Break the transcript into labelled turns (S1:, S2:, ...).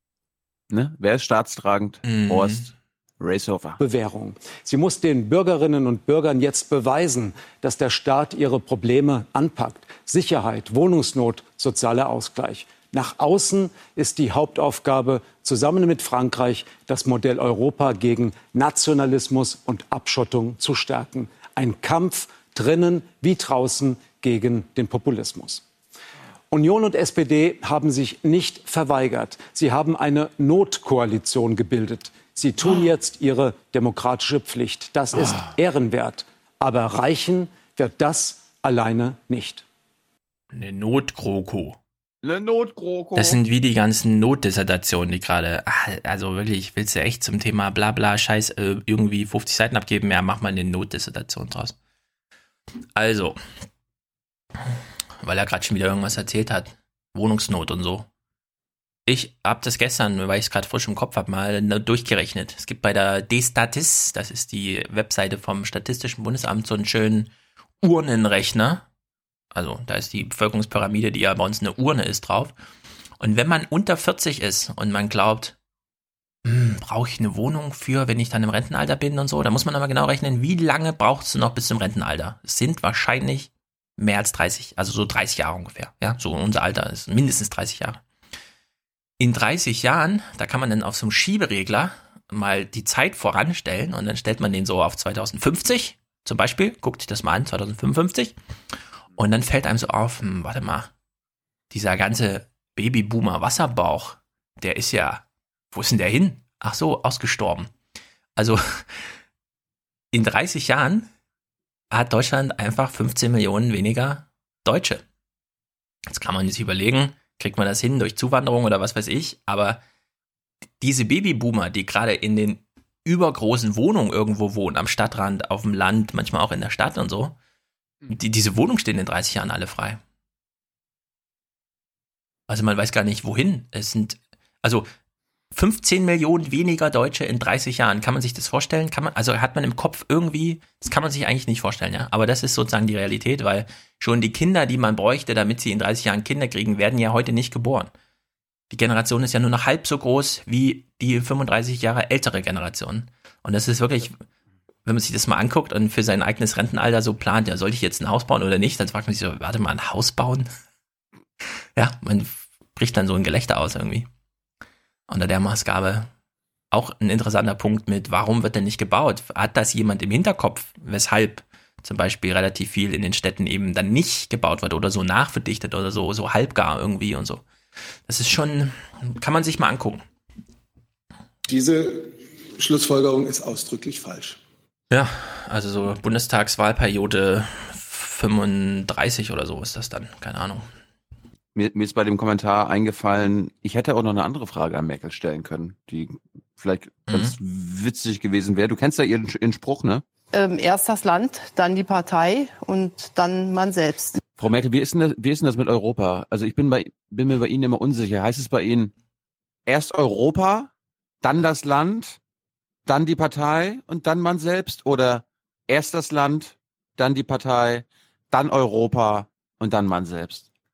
S1: Ne? Wer ist staatstragend? Horst Racehofer.
S2: Bewährung. Sie muss den Bürgerinnen und Bürgern jetzt beweisen, dass der Staat ihre Probleme anpackt. Sicherheit, Wohnungsnot, sozialer Ausgleich. Nach außen ist die Hauptaufgabe, zusammen mit Frankreich das Modell Europa gegen Nationalismus und Abschottung zu stärken. Ein Kampf drinnen wie draußen gegen den Populismus. Union und SPD haben sich nicht verweigert. Sie haben eine Notkoalition gebildet. Sie tun jetzt ihre demokratische Pflicht. Das ist ehrenwert. Aber reichen wird das alleine nicht.
S3: Eine Notkroko.
S1: Eine Notkroko.
S3: Das sind wie die ganzen Notdissertationen, die gerade, ah, also wirklich, willst du echt zum Thema Blabla, Scheiß, äh, irgendwie 50 Seiten abgeben? Ja, mach mal eine Notdissertation draus. Also, weil er gerade schon wieder irgendwas erzählt hat, Wohnungsnot und so. Ich habe das gestern, weil ich es gerade frisch im Kopf habe, mal durchgerechnet. Es gibt bei der D-Statis, das ist die Webseite vom Statistischen Bundesamt, so einen schönen Urnenrechner. Also da ist die Bevölkerungspyramide, die ja bei uns eine Urne ist, drauf. Und wenn man unter 40 ist und man glaubt, hm, brauche ich eine Wohnung für, wenn ich dann im Rentenalter bin und so, da muss man aber genau rechnen, wie lange brauchst du noch bis zum Rentenalter? Es sind wahrscheinlich mehr als 30, also so 30 Jahre ungefähr. Ja, so unser Alter ist mindestens 30 Jahre. In 30 Jahren, da kann man dann auf so einem Schieberegler mal die Zeit voranstellen und dann stellt man den so auf 2050 zum Beispiel, guckt sich das mal an, 2055 und dann fällt einem so auf, hm, warte mal, dieser ganze Babyboomer Wasserbauch, der ist ja, wo ist denn der hin? Ach so, ausgestorben. Also in 30 Jahren hat Deutschland einfach 15 Millionen weniger Deutsche. Jetzt kann man sich überlegen, kriegt man das hin durch Zuwanderung oder was weiß ich, aber diese Babyboomer, die gerade in den übergroßen Wohnungen irgendwo wohnen, am Stadtrand, auf dem Land, manchmal auch in der Stadt und so, die, diese Wohnungen stehen in 30 Jahren alle frei. Also man weiß gar nicht, wohin. Es sind, also 15 Millionen weniger Deutsche in 30 Jahren. Kann man sich das vorstellen? Kann man, also hat man im Kopf irgendwie, das kann man sich eigentlich nicht vorstellen, ja. Aber das ist sozusagen die Realität, weil schon die Kinder, die man bräuchte, damit sie in 30 Jahren Kinder kriegen, werden ja heute nicht geboren. Die Generation ist ja nur noch halb so groß wie die 35 Jahre ältere Generation. Und das ist wirklich, wenn man sich das mal anguckt und für sein eigenes Rentenalter so plant, ja, sollte ich jetzt ein Haus bauen oder nicht, dann fragt man sich so, warte mal, ein Haus bauen? Ja, man bricht dann so ein Gelächter aus irgendwie. Unter der Maßgabe auch ein interessanter Punkt mit, warum wird denn nicht gebaut? Hat das jemand im Hinterkopf, weshalb zum Beispiel relativ viel in den Städten eben dann nicht gebaut wird oder so nachverdichtet oder so, so halbgar irgendwie und so. Das ist schon, kann man sich mal angucken.
S4: Diese Schlussfolgerung ist ausdrücklich falsch.
S3: Ja, also so Bundestagswahlperiode 35 oder so ist das dann, keine Ahnung.
S1: Mir, mir ist bei dem Kommentar eingefallen, ich hätte auch noch eine andere Frage an Merkel stellen können, die vielleicht ganz witzig gewesen wäre. Du kennst ja ihren, ihren Spruch, ne?
S5: Ähm, erst das Land, dann die Partei und dann man selbst.
S1: Frau Merkel, wie ist denn das, wie ist denn das mit Europa? Also ich bin, bei, bin mir bei Ihnen immer unsicher. Heißt es bei Ihnen erst Europa, dann das Land, dann die Partei und dann man selbst? Oder erst das Land, dann die Partei, dann Europa und dann man selbst?